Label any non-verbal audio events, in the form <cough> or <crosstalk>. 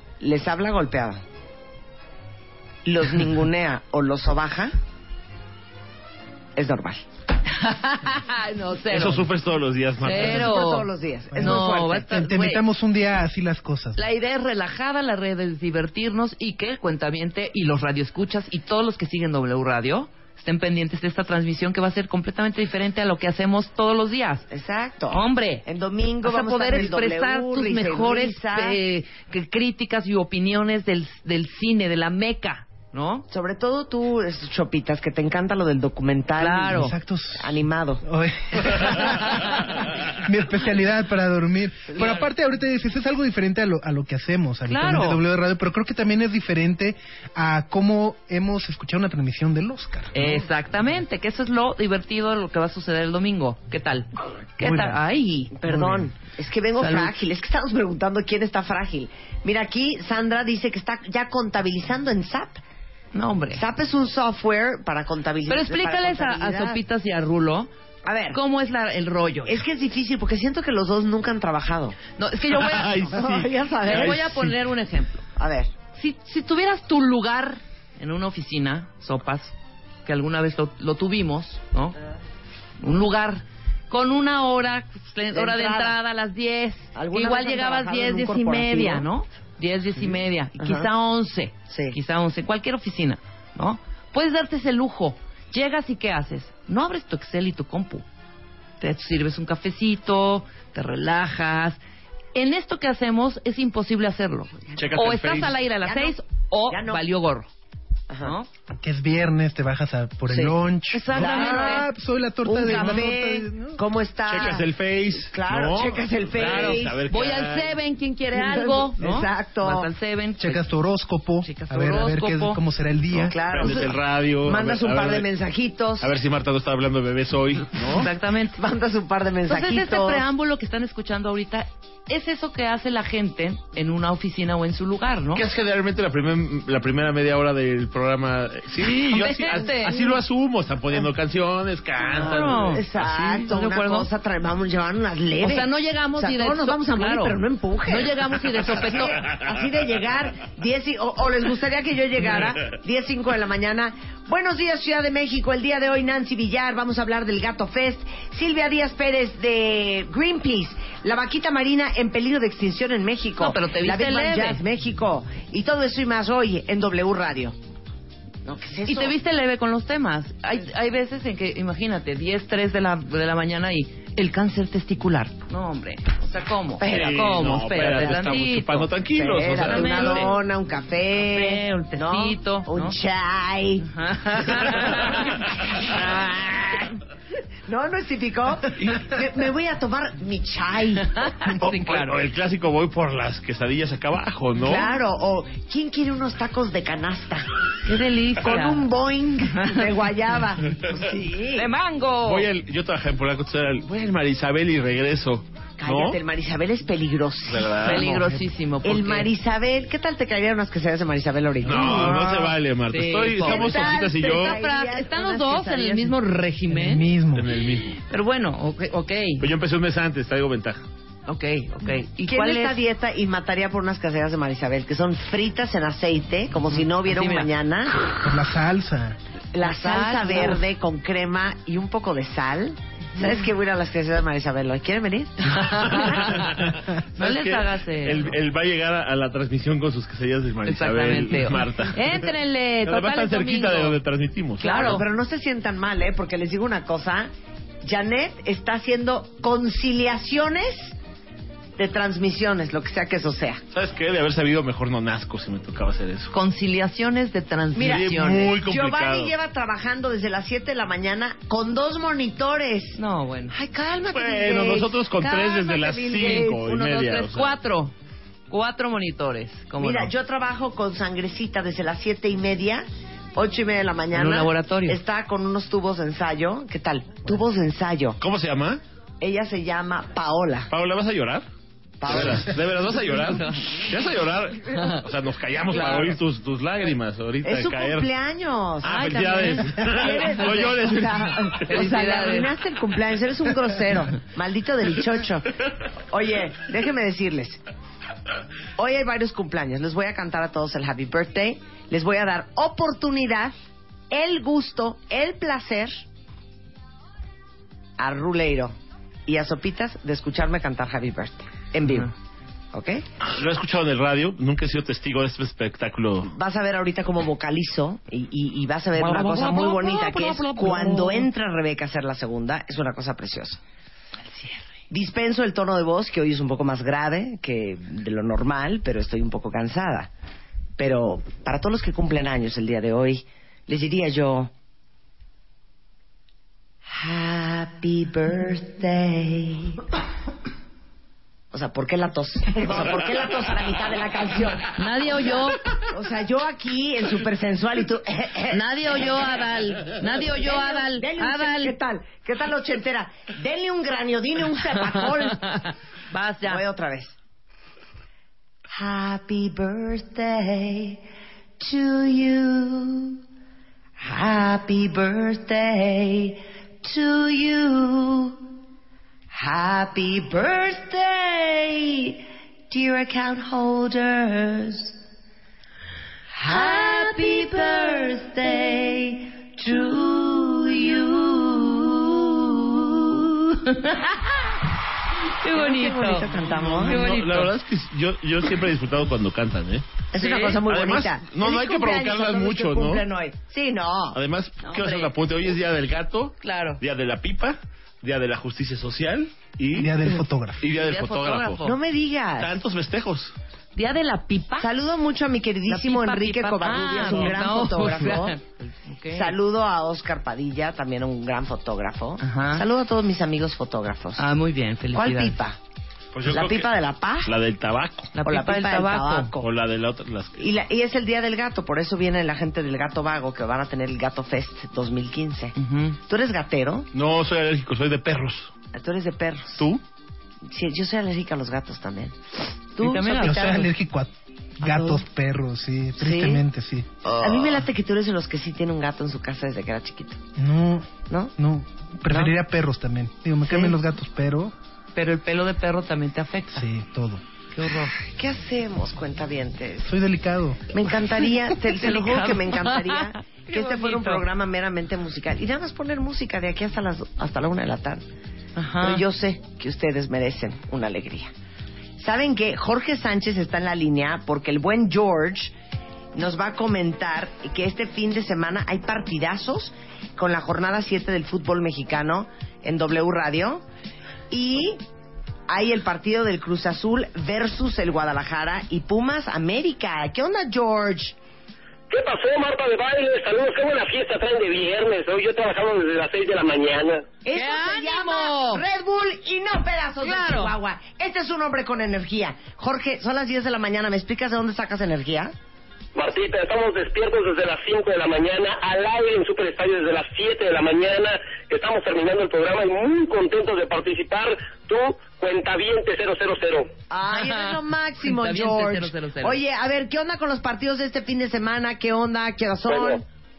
les habla golpeada, los <laughs> ningunea o los sobaja, es normal. no, cero. Eso sufres todos los días, Marta. Cero. Eso es todos los días. Es No, muy fuerte. va a estar- Te, te güey. invitamos un día así las cosas. La idea es relajada, la red es divertirnos y que el cuentamiente y los radioescuchas y todos los que siguen W Radio estén pendientes de esta transmisión que va a ser completamente diferente a lo que hacemos todos los días. Exacto. Hombre, En domingo vas a vamos poder a estar en el expresar W, tus risa y mejores risa. eh, que- críticas y opiniones del, del cine, de la meca, ¿no? Sobre todo tú, es, Chopitas, que te encanta lo del documental Claro. Exactos. animado. Oye. <laughs> mi especialidad para dormir. Pero aparte, ahorita dices, es algo diferente a lo, a lo que hacemos habitualmente Claro. en W Radio, pero creo que también es diferente a cómo hemos escuchado una transmisión del Oscar. Exactamente, que eso es lo divertido de lo que va a suceder el domingo. ¿Qué tal? ¿Qué Muy tal? bien. Ay, Perdón, es que vengo Salud. frágil. Es que estamos preguntando quién está frágil. Mira, aquí Sandra dice que está ya contabilizando en SAP. No, hombre. SAP es un software para contabilizar. Pero explícales a, a Sopitas y a Rulo. A ver. ¿Cómo es la- el rollo? Es que es difícil porque siento que los dos nunca han trabajado. No, es que <laughs> yo voy a, <laughs> Ay, sí. Ya sabes. les voy a Ay, sí. poner un ejemplo. A ver. Si, si tuvieras tu lugar en una oficina, sopas, que alguna vez lo, lo tuvimos, ¿no? Un lugar con una hora, pues, De hora de entrada. entrada a las 10. ¿Alguna Igual vez han llegabas trabajado 10, en un 10 y corporativo? media, ¿no? 10, 10 y media. y Ajá. Quizá 11. Quizá 11. Cualquier oficina, ¿no? Puedes darte ese lujo. Llegas y ¿qué haces? No abres tu Excel y tu compu. Te sirves un cafecito, te relajas. En esto que hacemos es imposible hacerlo. Chécate o el estás Face. al aire a las Ya no. 6 o Ya no. valió gorro. ¿no? Que es viernes, te bajas a, por Sí. el lunch. Exactamente. Ah, soy la torta Un de... café, la torta de- ¿no? ¿Cómo está? Checas el Face. Claro, ¿no? checas el Face. Claro, a ver qué Voy hay. al Seven, quien quiere algo? ¿no? Exacto. Vas al Seven. Checas tu horóscopo. tu a ver, a ver qué- horóscopo. cómo será el día. No, claro. Prendes el radio. Mandas a un ver- par a de ver- mensajitos. A ver si Marta no está hablando de bebés hoy, ¿no? Exactamente. <laughs> Mandas un par de mensajitos. Entonces, este preámbulo que están escuchando ahorita es eso que hace la gente en una oficina o en su lugar, ¿no? Que es generalmente la, primer- la primera media hora del programa. Sí, yo así, Vete. así lo asumo. Están poniendo canciones, cantan. Claro, ¿no? exacto, Así. una cosa, tra- vamos, llevar unas leves. O sea, no llegamos O sea, y de todos nos so- vamos a morir, claro. pero no empuje. No llegamos y de sopetón. <laughs> Así de llegar, 10 y- o, o les gustaría que yo llegara, 10, 5 de la mañana. Buenos días, Ciudad de México. El día de hoy, Nancy Villar, vamos a hablar del Gato Fest. Silvia Díaz Pérez de Greenpeace. La vaquita marina en peligro de extinción en México. No, pero te la viste Big Bang leve. Jazz, México. Y todo eso y más hoy en W Radio. No, ¿qué es eso? Y te viste leve con los temas. Hay, hay veces en que, imagínate, 10, 3 de la, de la mañana y el cáncer testicular. No, hombre. O sea, ¿cómo? Espera, Sí, ¿cómo? no, espérate, espérate, estamos tantito. chupando tranquilos, o sea. Espérate, una Exactamente. dona, un café, Café, un tecito, ¿no? un ¿no? <laughs> chai. no, no es típico. Me, me voy a tomar mi chai. O- o el clásico voy por las quesadillas acá abajo, ¿no? Claro, o ¿quién quiere unos tacos de canasta? ¡Qué delicia! Con un boing <laughs> de guayaba. Pues sí. ¡De mango! Voy al, yo trabajé en Polaco, entonces era el- voy al Marisabel y regreso. ¿No? Cállate, el Marisabel es peligrosísimo. ¿Verdad? Peligrosísimo. ¿por El qué? Marisabel, ¿qué tal te caerían unas quesadillas de Marisabel ahorita? No, no se vale, Marta. Ah, Sí, Estoy, pobre. estamos Sopitas y yo Está Fra- ¿Están los unas dos en el quesadillas. mismo régimen? en el mismo. Pero bueno, ok. Ok, Pero Pues yo empecé un mes antes, traigo ventaja. ok. ok. ¿Y ¿Quién cuál esta es? dieta y mataría por unas caseras de Marisabel? Que son fritas en aceite, como si no hubiera Así, un mira. <laughs> mañana. Por La salsa. La salsa salsa. verde con crema y un poco de sal. ¿Sabes qué? Voy a ir a las caseras de Marisabel. hoy. <laughs> ¿Quieren venir? no ¿Sabes les qué? hagas eso. Él, él va a llegar a, a la transmisión con sus quesadillas del Marisabel. Exactamente. Marta. Eh. Éntrenle, Además, total tan es cerquita domingo. de donde transmitimos. Claro. Pero no se sientan mal, ¿eh? Porque les digo una cosa. Janet está haciendo conciliaciones de transmisiones, lo que sea que eso sea. ¿Sabes qué? De haber sabido, mejor no nazco si me tocaba hacer eso. Conciliaciones de Mira, transmisiones. muy complicado. Giovanni lleva trabajando desde las 7 de la mañana con dos monitores. eh, No, bueno. Ay, cálmate. Bill Bueno, Gates. nosotros con tres desde Cálmate, las Bill cinco Gates. y Uno, dos, media. tres, o sea. cuatro. Cuatro monitores. ¿cómo Mira, no? yo trabajo con sangrecita desde las siete y media, ocho y media de la mañana. En un laboratorio. Está con unos tubos de ensayo. ¿Qué tal? Tubos de ensayo. ¿Cómo se llama? Ella se llama Paola. Paola, ¿vas a llorar? Paola. ¿De veras? ¿De veras vas a llorar? ¿Te ¿Vas a llorar? O sea, nos callamos para Claro. oír tus, tus lágrimas ahorita Es de su caer. cumpleaños. Ah, felicidades. <laughs> Eres- No llores. O sea, o sea, le arruinaste el cumpleaños. Eres un grosero. Maldito delichocho. Oye, déjenme decirles. Hoy hay varios cumpleaños. Les voy a cantar a todos el Happy Birthday. Les voy a dar oportunidad, el gusto, el placer a Ruleiro y a Sopitas de escucharme cantar Happy Birthday en vivo. ¿Ok? Lo he escuchado en el radio, nunca he sido testigo de este espectáculo. vas a ver ahorita cómo vocalizo y, y- y vas a ver una cosa muy bonita que es cuando entra Rebeca a hacer la segunda, es una cosa preciosa. Dispenso el tono de voz, que hoy es un poco más grave que de lo normal, pero estoy un poco cansada. Pero para todos los que cumplen años el día de hoy, les diría yo... Happy birthday O sea, ¿por qué la tos? O sea, ¿por qué la tos a la mitad de la canción? Nadie oyó. O sea, yo aquí, el supersensual y tú... eh, Nadie oyó a Adal. Nadie oyó a Adal. Denle un- Adal. ¿Qué tal? ¿Qué tal la ochentera? Denle un granio, dile un <laughs> cepacol. Vas ya. Voy otra vez. Happy birthday to you. Happy birthday to you. Happy birthday, dear account holders. Happy birthday to you. Qué bonito. Qué bonito cantamos. Qué No, bonito. la verdad es que yo, yo siempre he disfrutado cuando cantan, ¿eh? <laughs> Es una cosa muy Además, bonita. No, Feliz no hay que cumpleaños a provocarlas todos los mucho, que ¿no? cumplen hoy. Sí, no. Además, ¿qué vas a hombre. hacer apunte? Hoy es día del gato, Claro. día de la pipa, día de la justicia social y Día del fotógrafo. y día del Día fotógrafo. fotógrafo. No me digas. Tantos festejos. Día de la pipa. Saludo mucho a mi queridísimo La pipa, Enrique pipa. Covarrubias, Ah, un no, gran no, <laughs> fotógrafo. o sea, ok. Saludo a Oscar Padilla, también un gran fotógrafo. Ajá. Saludo a todos mis amigos fotógrafos. Ah, muy bien, ¿Cuál felicidades. pipa? Pues yo ¿La creo que pipa de la paz? La del tabaco. La o pipa, del tabaco. O la de la otra. Las... Y, la- y es el día del gato, por eso viene la gente del gato vago que van a tener el Gato Fest 2015. Ujú. ¿Tú eres gatero? No soy alérgico, soy de perros. Tú eres de perros. ¿Tú? Sí, yo soy alérgica a los gatos también. Y también Sopita? Yo soy alérgico a gatos, todo? perros, sí, tristemente, sí. A mí me late que tú eres de los que sí tiene un gato en su casa desde que era chiquito, No, ¿no? no, preferiría perros también. Digo, me cambian los gatos, pero Pero el pelo de perro también te afecta. sí, todo. Qué horror. ¿Qué hacemos, cuentavientes? Soy delicado. <laughs> Me encantaría, te, te lo juro Delicado. que me encantaría que Qué este fuera un bonito. programa meramente musical. Y nada más poner música de aquí hasta, las, hasta la una de la tarde. Ajá. Pero yo sé que ustedes merecen una alegría. ¿Saben que Jorge Sánchez está en la línea porque el buen George nos va a comentar que este fin de semana hay partidazos con la jornada 7 del fútbol mexicano en W Radio y hay el partido del Cruz Azul versus el Guadalajara y Pumas América. ¿Qué onda, George? ¿Qué pasó, Marta de Baile? Saludos, qué buena fiesta traen de viernes. Hoy yo trabajamos desde las 6 de la mañana. Esto se llama ánimo! Red Bull y no pedazos de Claro. Chihuahua. Este es un hombre con energía. Jorge, son las 10 de la mañana. ¿Me explicas de dónde sacas energía? Martita, estamos despiertos desde las 5 de la mañana, al aire en Super Estadio desde las 7 de la mañana. Estamos terminando el programa y muy contentos de participar. Tú, cuentaviente 000. Ay, Ajá. <laughs> es lo máximo, Cuentavientes George. 000. Oye, a ver, ¿qué onda con los partidos de este fin de semana? ¿Qué onda? ¿Qué horas son? Bueno,